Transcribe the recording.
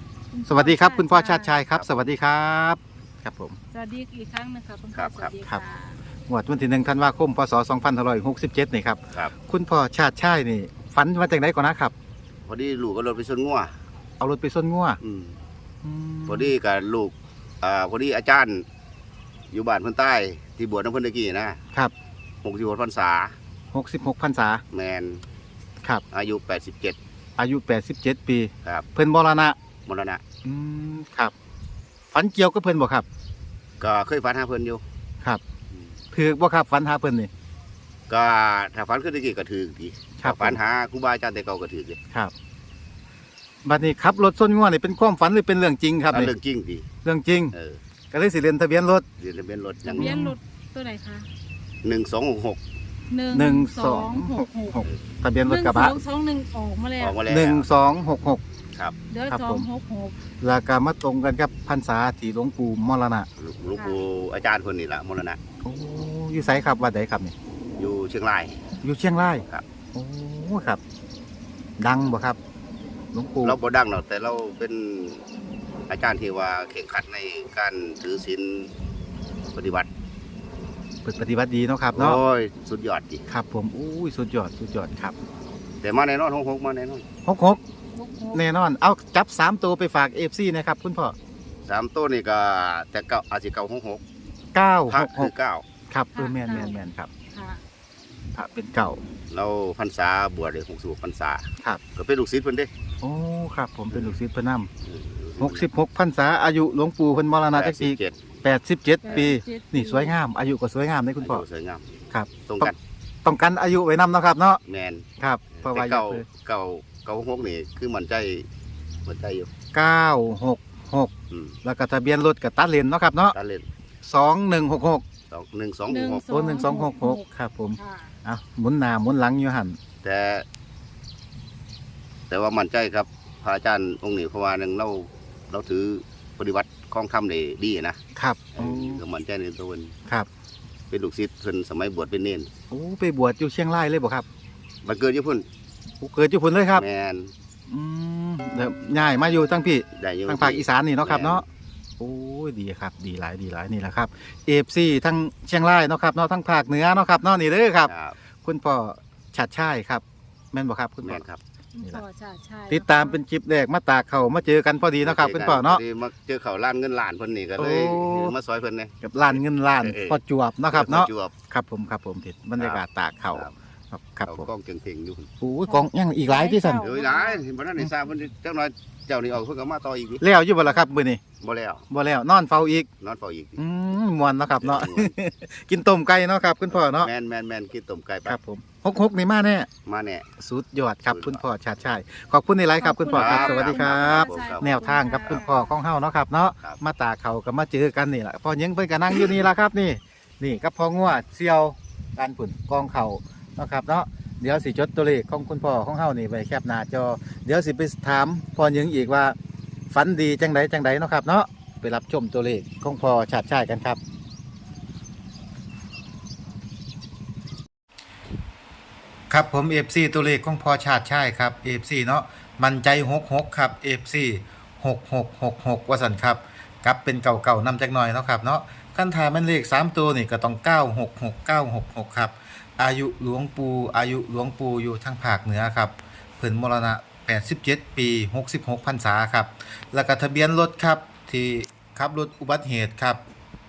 สวัสดีครับ คุณพ่อชาติชายครับ สวัสดีครับ ครับผม สวัสดีอีกครั้งนะคะคุณครัพ่อบสวัสดีครัค่ะบงวดวันที่หนึ่งธันวาคมพศ2567นี่ครับครับ คุณพ่อชาติชายนี่ฝันมาจากไหนก่อนนะครับ พอดีลูกก็รถไปชนงัวเอารถไปส้นงัวอืมอืมพอดีกับลูกอ่าพอดีอาจารย์ อยู่บ้านเพิ่นใต้ ที่บวชน้ำเพิ่นตะกี้นะครับหกสิบหกพรรษา 66พรรษาแมนครับอายุแปดสิบเจ็ด อายุ 87 ปี ครับเพิ่นมรณะ มรณะอืมครับ ฝันเกี่ยวกับเพิ่นบ่ครับ ก็เคยฝันหาเพิ่นอยู่ครับอืมถือบ่ครับฝันหาเพิ่นนี่ ก็ถ้าฝันขึ้นตะกี้ก็ถือดีครับถ้าฝันหาครูบาอาจารย์แต่เก่าก็ถือดีครับบัดนี้ขับรถส้นงัวนี่เป็นความฝันหรือเป็นเรื่องจริงครับถ้านี่เรื่องจริงดีเรื่องจริง เออก็เลยสิเรียนทะเบียนรถ เรียนทะเบียนรถอทะย่างเบียนรถตัวไหนคะหนึ่งสองหกหก หนึ่งสองหกหก1266ทะเบียนหรถนึ่งกระสบะองสองหนึ่งออกมาแล้อวอกมาแล้ว1266ครับเดี๋ยวครับสอผงม หกหกแล้วก็มาตรงกันกับพรรษาที่หลวงปู่มรณะหลูกปู่อาจารย์คนนี้ละมรณะ โอ้อยู่ไสครับวัดใดครับนี่อยู่เชียงราย อยู่เชียงรายครับ โอ้ครับ ดังบ่ครับหลวงปู่เราบ่ดังหรอกแต่เราเป็นอาจารย์ที่ว่าเข่งขัดในการถือศีลปฏิบัติ เปิดปฏิบัติดีเนาะครับเนาะโอ้ยสุดยอดดิครับ ผมอุ้ยสุดยอดสุดยอดครับแต่มาแน่นอนหกหกมาแน่นอนหกหกหกหกแน่นอน เอาจับสามตัวไปฝากเอฟซีนะครับ คุณพ่อสามต้นนี่ก็แต่เก้าอาจจะเก้าหกหกเก้าพระหกหคือกเก้าครับเออแมนแมนแมนครับค่ะพระเป็นเก่า เราพรรษาบวชได้หกสิบพรรษาครับ ก็เป็นลูกศิษย์เพิ่นเด้โอ้ครับ ผมเป็นลูกศิษย์พระนำหกสิบหกพรรษาอายุหลวงปู่เพิ่นมรณะจักปีเจ็ด แปดสิบเจ็ดปีแปดสิบเจ็ดนี่สวยงาม อายุก็สวยงามเลยคุณพ่อสวยงามครับ ตรงกันต้องกันอายุไว้นำเนาะครับเนาะ แมนครับเพราะแต่ว่าเก้าเก้าเก้าหกนี่คือมันใจมันใจอยู่เก้าหกหกอืมแล้วก็ทะเบียนรถกับตัดเลนเนาะครับเนาะตาเล่นสองหนึ่งหกหกสองหนึ่งสองหกหกโอ้หนึ่งสองหกหกครับผมค่ะ อะหมุนหน้าหมุนหลังอยู่หันแต่ แต่ว่ามั่นใจครับพระอาจารย์องค์นี้เพราะว่าหนึ่งเราเราถือปฏิบัติ คล่องคำได้ดีนะครับเอโอ้อก็มั่นใจในตัวเพิ่นครับเป็นลูกศิษย์เพิ่นสมัยบวชเป็นเนนโอ้ไปบวชอยู่เชียงรายเลยบ่ครับบันเกิดอยู่พุ่นโอ้เกิดอยู่พุ่นเลยครับแมนอืมเดี๋ยวย้ายมาอยู่ทั้งพี่ได้อยู่ ทางภาคอีสานนี่เนาะครับแม่เนาะโอ้ยดีครับ ดีหลายดีหลายนี่แหละครับเอฟซีทั้งเชียงรายเนาะครับเนาะทั้งภาคเหนือเนาะครับเนาะนี่เด้อครับ ครับคุณพ่อชัดชัยครับ แม่นบ่ครับคุณแมพ่อนครับ คุณนี่ล่ะพ่อชาติชายติดตามเป็นคลิปแรกมาตากเขามาเจอกันพอดีเนาะครับคุณพ่อเนาะ พดีมาเจอเขาล้านเงินล้านเพิ่นนี่ก็เลยโอ้ มาซอยเพิ่นเนี่ย กับล้านเงินล้านเออ พอจวบเนาะครับเนาะจวบ ครับผมครับผมติดบรรยากาศตากเขา ครับ ครับครับเขาผมกล้องเก่งๆอยู่พุ่นโอ้ยกองยังอีกหลายที่สั่นเดี๋ยวหลายบ่ทันได้ทราบเพิ่นจังน้อยเจ้านี่ออกเพิ่นก็มาต่ออีกนี่แล้วอยู่บ่ล่ะครับมื้อนี้บ่แล้วบ่แล้วนอนเฝ้าอีกนอนเฝ้าอีกอืมม่วนเนาะครับเนาะ กินต้มไก่เนาะครับคุณพ่อเนาะแม่นแม่นแม่นกินต้มไก่ไปครับผมหกหกนี่มาแน่มาแน่ สุดยอดครับสุดยอดคุณพ่อชาติชายขอบคุณในไลฟ์ครับคุณพ่อครับครับสวัสดีครับ ครับแนวทางครับคุณพ่อของเฮาเนาะครับเนาะครับ มาตากเขากับมาเจอกันนี่แหละพ่อยังเพิ่นก็นั่งอยู่นี่ละครับนี่ นี่กับพ่องัวเซียวการผุ่นกองเขาเนะครับเนาะเดี๋ยวสิจดตัวเลขของคุณพ่อของเฮานี่ไว้แคบหน้าจอ เดี๋ยวสิไปถามพ่อยังอีกว่าฝันดีจังไดจังไดเนาะครับเนาะไปรับชมตัวเลขของพ่อชาติชายกันครับ ครับผม FC ตัวเลขของพ่อชาติชายครับ FC เนาะมันใจ66ครับ FC 6666ว่าสันครับกลับเป็นเก่าๆนำจักหน่อยเนาะครับเนาะ ขั้นทายมันเลข3ตัวนี่ก็ต้อง966 966ครับ อายุหลวงปู่อายุหลวงปู่อยู่ทางภาคเหนือครับเพิ่นมรณะ87ปี66พรรษาครับ แล้วก็ทะเบียนรถครับที่ขับรถอุบัติเหตุครับ